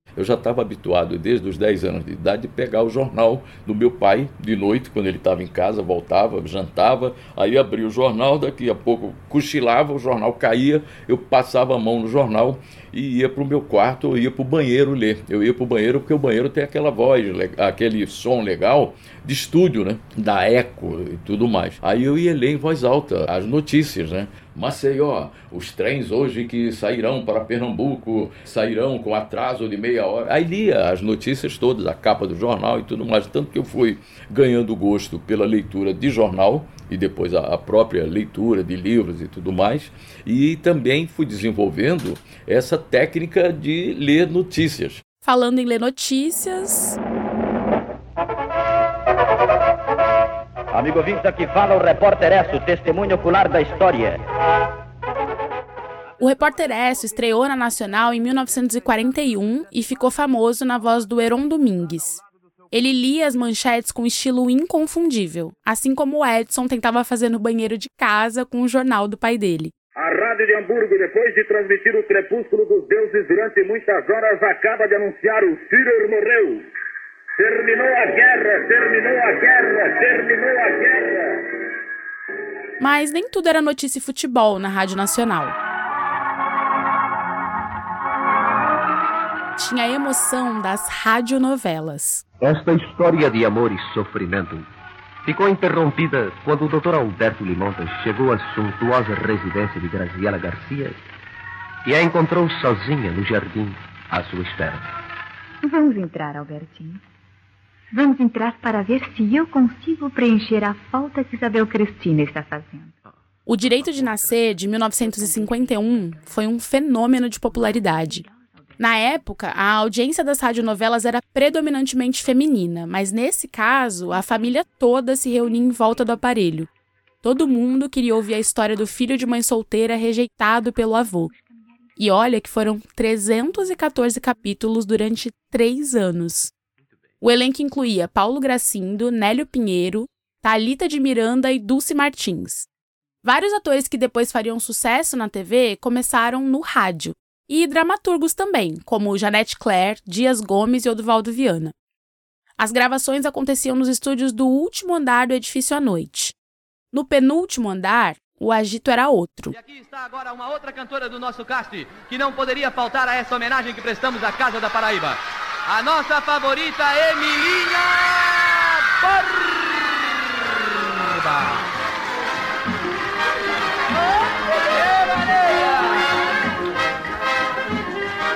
Eu já estava habituado, desde os 10 anos de idade, de pegar o jornal do meu pai de noite, quando ele estava em casa, voltava, jantava, aí abria o jornal, daqui a pouco cochilava, o jornal caía, eu passava a mão no jornal e ia para o meu quarto ou ia para o banheiro ler. Eu ia para o banheiro porque o banheiro tem aquela voz, aquele som legal de estúdio, né? Da eco e tudo mais. Aí eu ia ler em voz alta as notícias, né? Maceió, os trens hoje que sairão para Pernambuco sairão com atraso de meia hora. Aí lia as notícias todas, a capa do jornal e tudo mais. Tanto que eu fui ganhando gosto pela leitura de jornal e depois a, própria leitura de livros e tudo mais. E também fui desenvolvendo essa técnica de ler notícias. Falando em ler notícias. Amigo ouvinte, aqui fala o repórter Esso, testemunho ocular da história. O repórter Esso estreou na Nacional em 1941 e ficou famoso na voz do Heron Domingues. Ele lia as manchetes com estilo inconfundível, assim como o Edson tentava fazer no banheiro de casa com o jornal do pai dele. A Rádio rádio de Hamburgo, depois de transmitir o crepúsculo dos deuses durante muitas horas, acaba de anunciar o Führer morreu. Terminou a guerra, terminou a guerra, terminou a guerra. Mas nem tudo era notícia e futebol na Rádio Nacional. Tinha a emoção das radionovelas. Esta história de amor e sofrimento ficou interrompida quando o Dr. Alberto Limontas chegou à suntuosa residência de Graziela Garcia e a encontrou sozinha no jardim à sua espera. Vamos entrar, Albertinho. Vamos entrar para ver se eu consigo preencher a falta que Isabel Cristina está fazendo. O Direito de Nascer, de 1951, foi um fenômeno de popularidade. Na época, a audiência das radionovelas era predominantemente feminina, mas nesse caso, a família toda se reunia em volta do aparelho. Todo mundo queria ouvir a história do filho de mãe solteira rejeitado pelo avô. E olha que foram 314 capítulos durante três anos. O elenco incluía Paulo Gracindo, Nélio Pinheiro, Talita de Miranda e Dulce Martins. Vários atores que depois fariam sucesso na TV começaram no rádio, e dramaturgos também, como Janete Claire, Dias Gomes e Oduvaldo Viana. As gravações aconteciam nos estúdios do último andar do edifício à noite. No penúltimo andar, o agito era outro. E aqui está agora uma outra cantora do nosso cast, que não poderia faltar a essa homenagem que prestamos à Casa da Paraíba a nossa favorita Emilinha.